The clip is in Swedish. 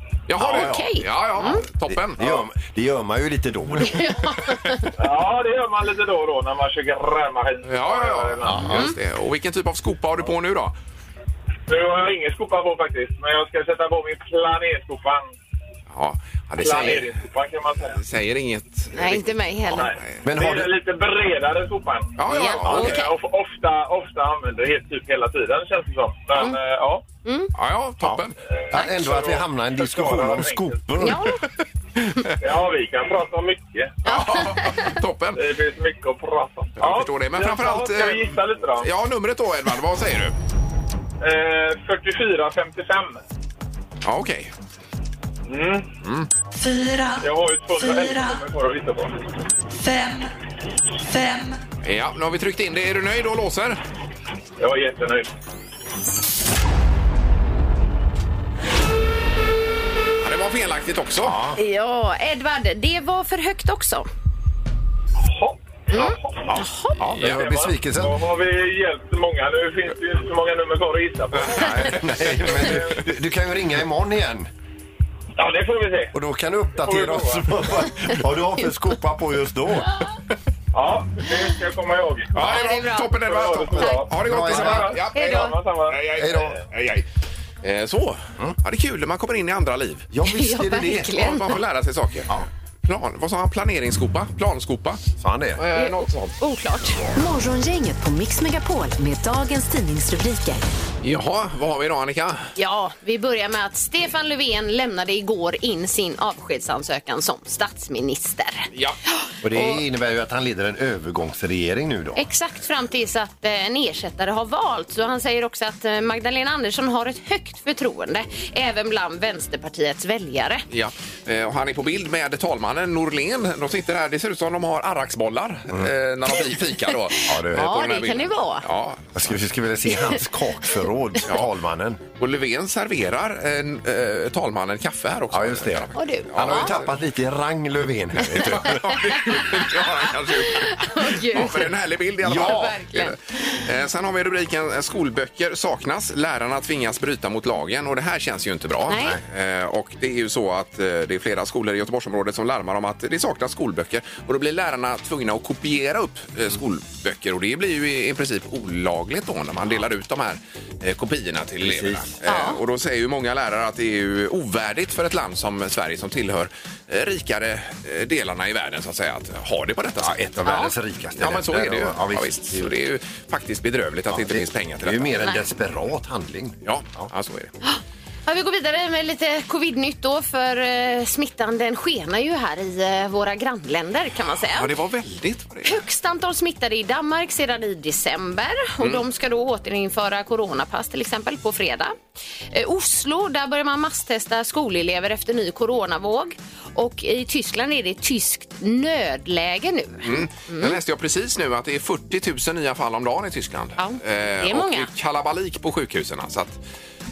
Jaha, du. Okej. Mm. Ja, ja. Toppen. Det gör, det gör man ju lite då och då. Ja, det gör man lite då och då när man kör grävmaskin. Ja, ja, ja. ja just det. Och vilken typ av skopa har du på nu då? Nu har jag ingen skopa på faktiskt, men jag ska sätta på min planerskopan. Ja, ja, det säger, Planeringsskopan kan man säga. säger inget. Nej, inte mig heller. Nej. Men det har är du- den lite bredare skopan. Ja, ja, Ja, ja, okej. okej. Jag of- ofta, ofta använder helt typ hela tiden känns det som. Men Mm. eh, ja. ja, ja toppen. Ja, ändå att vi hamnar i en diskussion om skopor. Ja, ja, vi kan prata om mycket. Ja, toppen. Det finns mycket att prata om. Jag förstår det, men Ja, framförallt, Ska vi eh, gissa lite då? Ja, numret då Edvard, vad säger du? Eh, 44,55. Ja, okej. Mm. Fyra, Jag har ju Fyra. 211 som jag går att gissa på. fem, fem. Ja, nu har vi tryckt in det. Är du nöjd och låser? Jag är jättenöjd. Ja, det var felaktigt också. Ja, ja Edvard, det var för högt också. Hopp. Jaha. Ja, det var besvikelsen. Då har vi hjälpt många. Nu finns det ju inte så många nummer kvar att gissa på. Nej, men du, du, du kan ju ringa imorgon igen Ja, det får vi se. och då kan du uppdatera oss vad vad du har för skopa på just då. Ja, det ska jag komma ihåg. det var det är bra. toppen Edvard. Toppen. Tack. Ha det gott Bra, detsamma. Edvard. Ja, Hej då. Samma, samma. Hej, hej. Hej då. Hej, hej. Eh, Så. Ja, det är kul när man kommer in i andra liv. Ja, visst Ja, är det det. Ja, verkligen. man får lära sig saker. Plan, vad sa han? Planeringsskopa? Planskopa? Sa han det? Eh, något sånt. Oklart. Morgongänget på Mix Megapol med dagens tidningsrubriker. Jaha, vad har vi idag Annika? Ja, vi börjar med att Stefan Löfven lämnade igår in sin avskedsansökan som statsminister. Ja. Och det innebär ju att han leder en övergångsregering nu då. Exakt fram tills att eh, en ersättare har valts. Och han säger också att eh, Magdalena Andersson har ett högt förtroende även bland Vänsterpartiets väljare. Ja, eh, och han är på bild med talmannen Norlén. De sitter här, det ser ut som de har arraksbollar eh, när de fi- fikar då. Ja, det- Eh, Ja, på den här det bilden. kan det vara. Ja, Jag skulle, jag skulle vilja se hans kakförråd, talmannen. och Löfven serverar eh, n- eh, talmannen kaffe här också. Ja, just det. Och du? Han har ju tappat lite i rang Löfven här. vet du. Ja, det har han kanske gjort. Gud. Ja, för det är en härlig bild i alla Ja, fall. verkligen. Eh, Sen har vi rubriken eh, Skolböcker saknas. Lärarna tvingas bryta mot lagen och det här känns ju inte bra. Eh, Och det är ju så att eh, det är flera skolor i Göteborgsområdet som larmar om att det saknas skolböcker och då blir lärarna tvungna att kopiera upp eh, skolböcker och det blir ju i i princip olagligt då när man delar ut de här eh, kopiorna till eleverna. Eh, Och då säger ju många lärare att det är ju ovärdigt för ett land som Sverige som tillhör eh, rikare eh, delarna i världen så att säga att ha det på detta sätt. Ett av världens rikaste Ja, men så länder. är det ju. Ja, Ja, visst. visst. Så det är ju faktiskt bedrövligt att det inte finns pengar till Det är ju detta. mer en desperat handling. Ja, ja, så är det. Ja, vi går vidare med lite covid-nytt då för eh, smittan den skenar ju här i eh, våra grannländer kan man säga. Ja, det var väldigt vad det är. Högst antal smittade i Danmark sedan i december och de ska då återinföra coronapass till exempel på fredag. Eh, Oslo, där börjar man masstesta skolelever efter ny coronavåg och i Tyskland är det tyskt nödläge nu. Mm. Sen läste Mm. jag precis nu att det är 40 000 nya fall om dagen i Tyskland. Ja, det är Eh, Och många. det är kalabalik på sjukhusen. Så att,